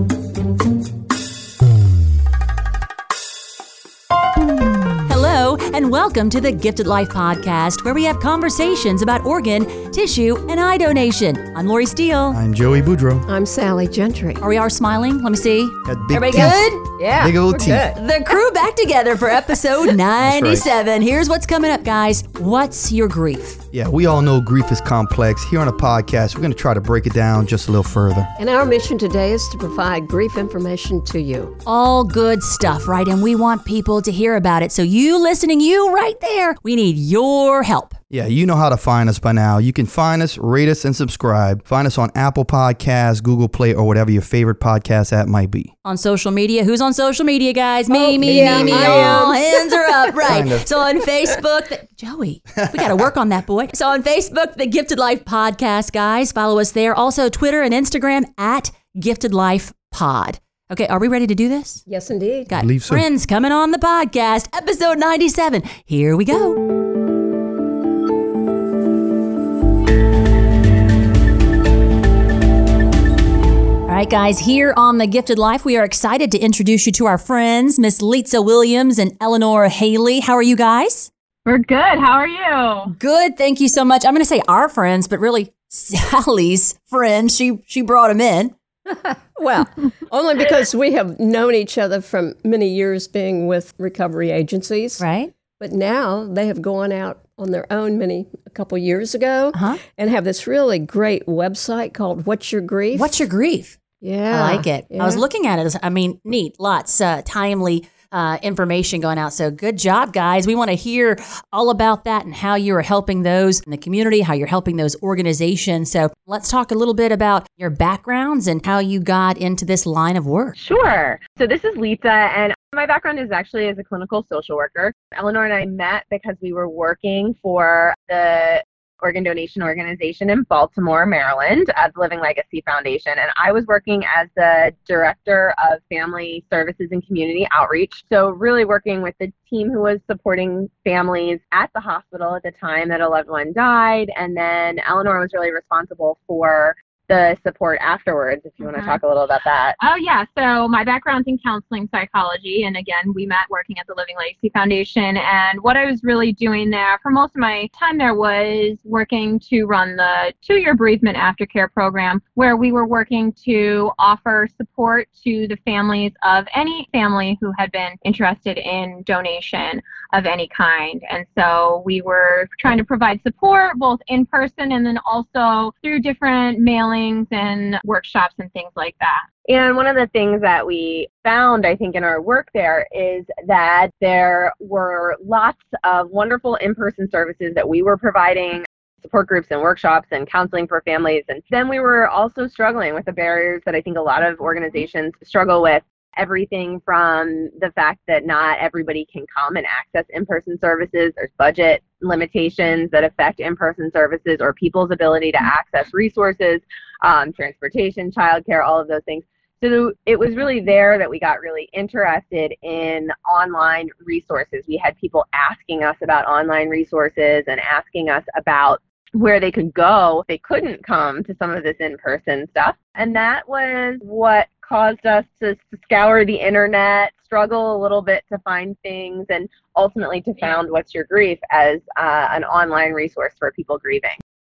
and welcome to the Gifted Life Podcast, where we have conversations about organ, tissue, and eye donation. I'm Lori Steele. I'm Joey Boudreau. I'm Sally Gentry. Are we all smiling? Let me see. Got big Everybody teeth. good? Yeah, Big old we're teeth. good. The crew back together for episode 97. Here's what's coming up, guys. What's your grief? Yeah, we all know grief is complex. Here on a podcast, we're going to try to break it down just a little further. And our mission today is to provide grief information to you. All good stuff, right? And we want people to hear about it. So, you listening, you right there, we need your help. Yeah, you know how to find us by now. You can find us, rate us, and subscribe. Find us on Apple Podcasts, Google Play, or whatever your favorite podcast app might be. on social media. Who's on social media, guys? Me, Oh, me, yeah, me, me. All hands are up, right? Kind of. So on Facebook, the, Joey, we got to work on that, boy. So on Facebook, the Gifted Life Podcast, guys, follow us there. Also Twitter and Instagram at Gifted Life Pod. Okay, are we ready to do this? Yes, indeed. Got believe so. friends coming on the podcast, episode 97. Here we go. Right, guys, here on The Gifted Life, we are excited to introduce you to our friends, Miss Litsa Williams and Eleanor Haley. How are you guys? We're good. How are you? Good, thank you so much. I'm going to say our friends, but really Sally's friend. She she brought him in. Well, only because we have known each other from many years being with recovery agencies. Right? But now they have gone out on their own many a couple years ago Uh-huh. and have this really great website called What's Your Grief? What's your grief? Yeah. I like it. I was looking at it. I mean, neat, lots, uh, timely uh, information going out. So good job, guys. We want to hear all about that and how you are helping those in the community, how you're helping those organizations. So let's talk a little bit about your backgrounds and how you got into this line of work. Sure. So this is Litsa, and my background is actually as a clinical social worker. Eleanor and I met because we were working for the organ donation organization in Baltimore, Maryland, at the Living Legacy Foundation. And I was working as the director of family services and community outreach. So, really working with the team who was supporting families at the hospital at the time that a loved one died. And then Eleanor was really responsible for the support afterwards, if you want Mhm. to talk a little about that. Oh, yeah. So my background's in counseling psychology. And again, we met working at the Living Legacy Foundation. And what I was really doing there for most of my time there was working to run the two year bereavement aftercare program, where we were working to offer support to the families of any family who had been interested in donation of any kind. And so we were trying to provide support both in person and then also through different mailings and workshops and things like that. And one of the things that we found, I think, in our work there is that there were lots of wonderful in person services that we were providing support groups and workshops and counseling for families. And then we were also struggling with the barriers that I think a lot of organizations struggle with. Everything from the fact that not everybody can come and access in person services, there's budget limitations that affect in person services or people's ability to access resources, um, transportation, childcare, all of those things. So it was really there that we got really interested in online resources. We had people asking us about online resources and asking us about where they could go if they couldn't come to some of this in-person stuff. And that was what caused us to, to scour the internet, struggle a little bit to find things, and ultimately to found What's Your Grief as uh, an online resource for people grieving.